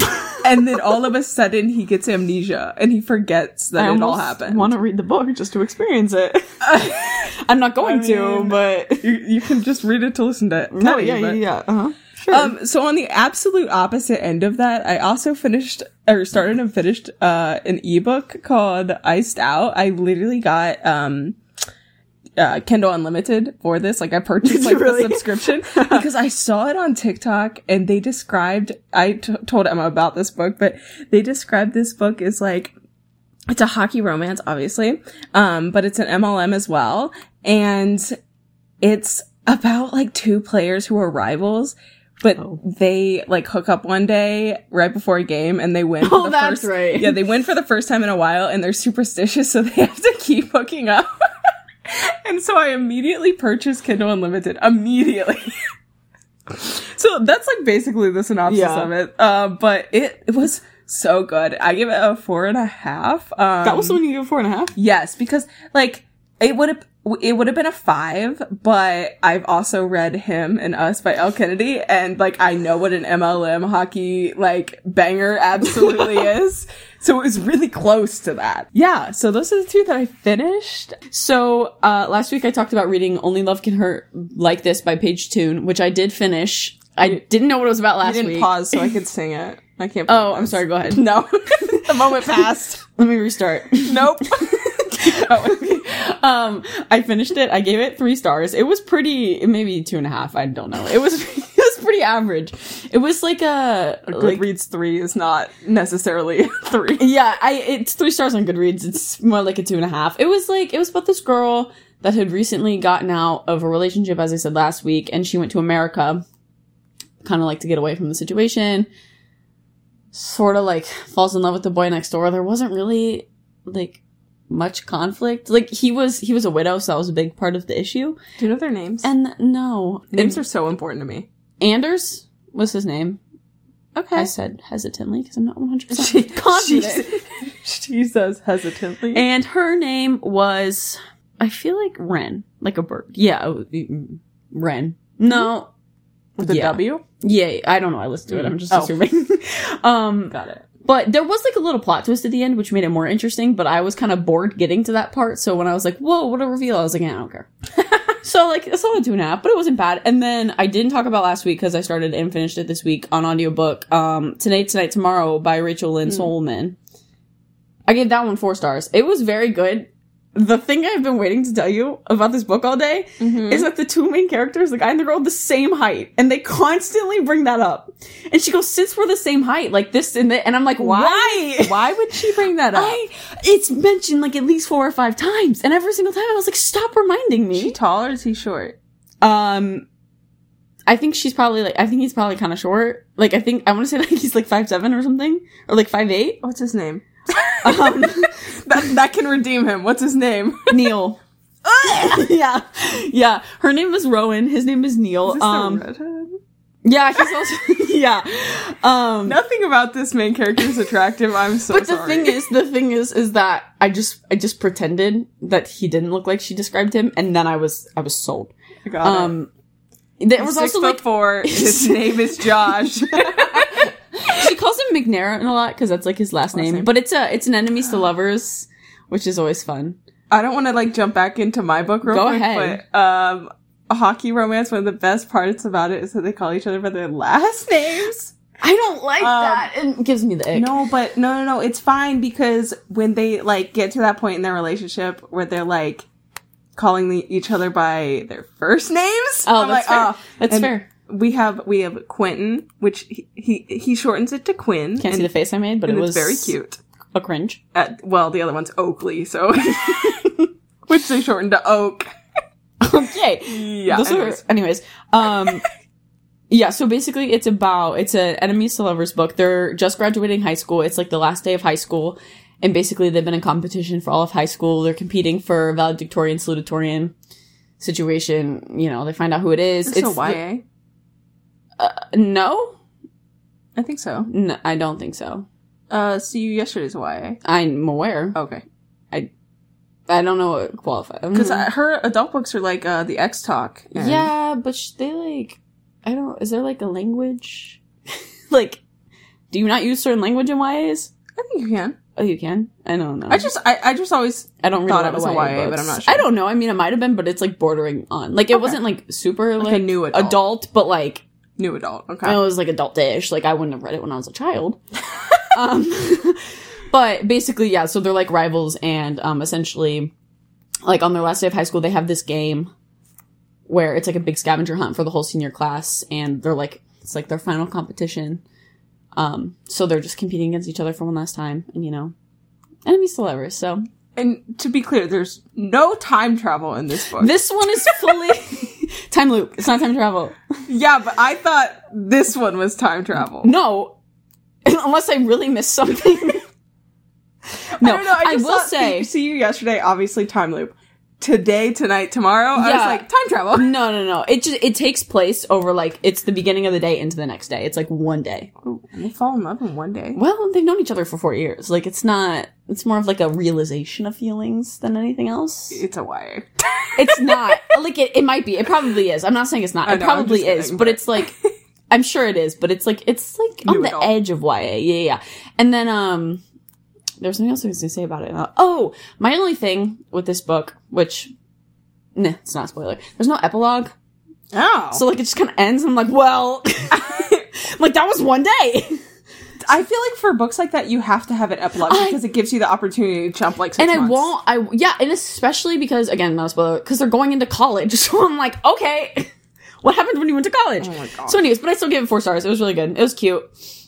and then all of a sudden he gets amnesia and he forgets that it all happened. Want to read the book just to experience it? I'm not going to, mean- but you, you can just read it to listen to it. no, yeah, yeah, yeah, uh-huh. sure. Um, so on the absolute opposite end of that, I also finished or started and finished uh, an ebook called Iced Out. I literally got um, uh, Kindle Unlimited for this. Like I purchased like really? the subscription because I saw it on TikTok and they described. I t- told Emma about this book, but they described this book as like it's a hockey romance, obviously, um, but it's an MLM as well, and it's about like two players who are rivals. But Oh. they like hook up one day right before a game and they win. For Oh, the that's first, right. Yeah, they win for the first time in a while and they're superstitious, so they have to keep hooking up. and so I immediately purchased Kindle Unlimited immediately. so that's like basically the synopsis Yeah. of it. Uh, but it, it was so good. I give it a four and a half. Um, that was the one you gave four and a half. Yes, because like it would have it would have been a five, but I've also read him and Us by L. Kennedy, and like I know what an MLM hockey like banger absolutely is, so it was really close to that. Yeah, so those are the two that I finished. So uh, last week I talked about reading "Only Love Can Hurt Like This" by Paige Toon, which I did finish. I didn't know what it was about I last didn't week. pause so I could sing it. I can't. Oh, I'm sorry. Go ahead. No, the moment passed. Let me restart. Nope. Keep going. um, I finished it. I gave it three stars. It was pretty, maybe two and a half. I don't know. It was, it was pretty average. It was like a, like, Goodreads three is not necessarily three. yeah, I, it's three stars on Goodreads. It's more like a two and a half. It was like, it was about this girl that had recently gotten out of a relationship, as I said last week, and she went to America, kind of like to get away from the situation. Sort of like falls in love with the boy next door. There wasn't really like much conflict. Like he was, he was a widow, so that was a big part of the issue. Do you know their names? And no, names are so important to me. Anders was his name. I Okay. said hesitantly because I'm not 100 Eh. She- percent confident. she says hesitantly. And her name was, I feel like Wren, like a bird. Yeah, oh, mm, Wren. No, With a Yeah. W? yeah, I don't know. I listened to it. I'm just Oh. assuming. um, Got it. but there was like a little plot twist at the end, which made it more interesting. But I was kind of bored getting to that part, so when I was like, "Whoa, what a reveal!" I was like, "I don't care." so like, it's only two and a half, but it wasn't bad. And then I didn't talk about last week because I started and finished it this week on audiobook. Um, tonight, tonight, tomorrow by Rachel Lynn Solman. I gave that one four stars. It was very good. The thing I've been waiting to tell you about this book all day Mm-hmm. is that the two main characters, the guy and the girl, are the same height, and they constantly bring that up. And she goes, "Since we're the same height, like this and that," and I'm like, "Why? Why? Why would she bring that up? I it's mentioned like at least four or five times, and every single time I was like, "Stop reminding is he me." tall or is he short? Um, I think she's probably like I think he's probably kind of short. Like I think I want to say like he's like five seven or something, or like five eight. What's his name? Um, that that can redeem him. What's his name? Neil. yeah, yeah. Her name is Rowan. His name is Neil. Is this the um, redhead? yeah, he's also yeah. Um, Nothing about this main character is attractive. I'm so but the sorry. thing is, the thing is, is that I just I just pretended that he didn't look like she described him, and then I was I was sold. I got it. Um, there He's was six also foot like four. His name is Josh. she calls him McNair a lot because that's like his last, name. name. But it's a it's an enemies to lovers, which is always fun. I don't want to like jump back into my book real Go quick, ahead. but um, a hockey romance. One of the best parts about it is that they call each other by their last names. I don't like Um, that. It gives me the ick. No, but no, no, no. It's fine because when they like get to that point in their relationship where they're like calling the, each other by their first names. oh, I'm that's like, fair. oh. that's And fair. We have we have Quentin, which he he, he shortens it to Quinn. Can't see the face I made, but it and was it's very cute. A cringe. Uh, well, the other one's Oakley, so which they shortened to Oak. okay. Yeah. Those anyways. are anyways. Um Yeah, so basically it's about it's a enemies to lovers book. They're just graduating high school. It's like the last day of high school. And basically they've been in competition for all of high school. They're competing for valedictorian, salutatorian situation. You know, they find out who it is. It's, a the- YA. no? I think so. No, I don't think so. Uh, see you yesterday's YA. I'm aware. Okay. I don't know what qualifies. Mm. Because her adult books are like uh, the X Talk. and- Yeah, but sh- they like I don't is there like a language? like do you not use certain language in YAs? I think you can. Oh, you can? I don't know. I just, I, I just always. I don't really thought it know was a why YA, but books. I'm not sure. I don't know. I mean, it might have been, but it's like bordering on. Like it Okay. wasn't like super like, Like a new adult. Ah. but like New adult. Okay. it was like adultish. Like I wouldn't have read it when I was a child. um, but basically, yeah. So they're like rivals, and um, essentially, like on their last day of high school, they have this game where it's like a big scavenger hunt for the whole senior class, and they're like it's like their final competition. Um, so they're just competing against each other for one last time, and you know, enemies to lovers. So And to be clear, there's no time travel in this book. This one is fully time loop. It's not time travel. yeah, but I thought this one was time travel. No, unless I really missed something. no, I, just will thought, see- say see you yesterday. Obviously, time loop. today, tonight, tomorrow. I was Yeah. like, time travel. No, no, no. It just it takes place over like it's the beginning of the day into the next day. It's like one day. Ooh, they fall in love in one day. Well, they've known each other for four years. Like it's not. It's more of like a realization of feelings than anything else. It's a wire. It's not like it. It might be. It probably is. I'm not saying it's not. I It know, I'm probably just is. kidding, But but- it's like. I'm sure it is, but it's like it's like New on the adult. edge of YA. Yeah, yeah, yeah. And then um, there's something else I was gonna say about it. Uh, oh, my only thing with this book, which, nah, it's not a spoiler. There's no epilogue. Oh. So like it just kind of ends. And I'm like, well, like that was one day. I feel like for books like that, you have to have an epilogue I- because it gives you the opportunity to jump like six and I months. won't. I yeah, and especially because again, not a spoiler, because they're going into college. So I'm like, okay, what happened when you went to college? Oh my God. So anyways, but I still gave it four stars. It was really good. It was cute.